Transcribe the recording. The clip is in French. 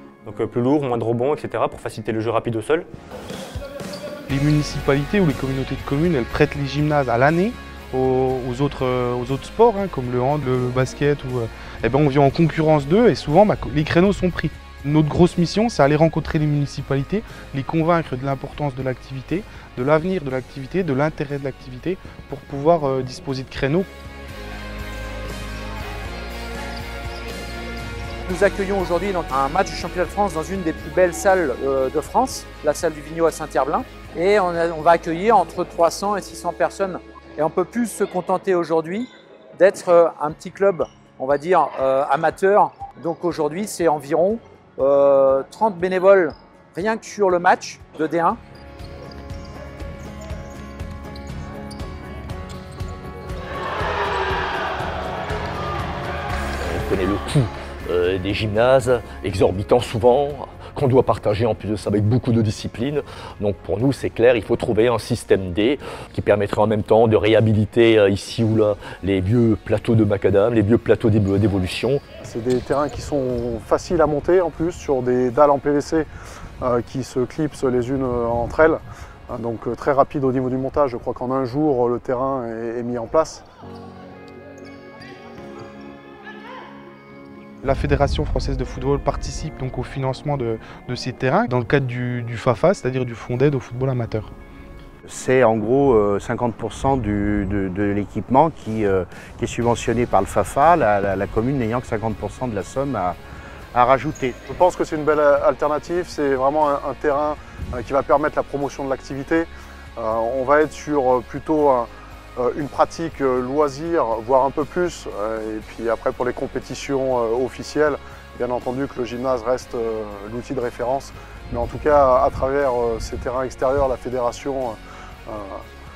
donc euh, plus lourd, moins de rebonds, etc. pour faciliter le jeu rapide au sol. Les municipalités ou les communautés de communes, elles prêtent les gymnases à l'année aux, autres, aux autres sports, hein, comme le hand, le basket. Ou, eh ben on vient en concurrence d'eux et souvent bah, les créneaux sont pris. Notre grosse mission, c'est aller rencontrer les municipalités, les convaincre de l'importance de l'activité, de l'avenir de l'activité, de l'intérêt de l'activité, pour pouvoir euh, disposer de créneaux. Nous accueillons aujourd'hui un match du championnat de France dans une des plus belles salles euh, de France, la salle du Vigneault à Saint-Herblain. Et on, va accueillir entre 300 et 600 personnes. Et on peut plus se contenter aujourd'hui d'être euh, un petit club, on va dire, amateur. Donc aujourd'hui, c'est environ 30 euh, bénévoles rien que sur le match de D1. On connaît le coût euh, des gymnases, exorbitant souvent, qu'on doit partager en plus de ça avec beaucoup de disciplines. Donc pour nous, c'est clair, il faut trouver un système D qui permettrait en même temps de réhabiliter euh, ici ou là les vieux plateaux de macadam, les vieux plateaux d'évolution. C'est des terrains qui sont faciles à monter en plus sur des dalles en PVC euh, qui se clipsent les unes entre elles. Donc très rapide au niveau du montage, je crois qu'en un jour le terrain est mis en place. La Fédération française de football participe donc au financement de, ces terrains dans le cadre du, FAFA, c'est-à-dire du Fonds d'aide au football amateur. C'est en gros 50% euh, de, l'équipement euh, qui, est subventionné par le FAFA, la, commune n'ayant que 50% de la somme à, rajouter. Je pense que c'est une belle alternative, c'est vraiment un, terrain euh, qui va permettre la promotion de l'activité. on va être sur plutôt un, euh, une pratique euh, loisir, voire un peu plus. Euh, et puis après, pour les compétitions officielles, bien entendu que le gymnase reste l'outil de référence. Mais en tout cas, à travers ces terrains extérieurs, la fédération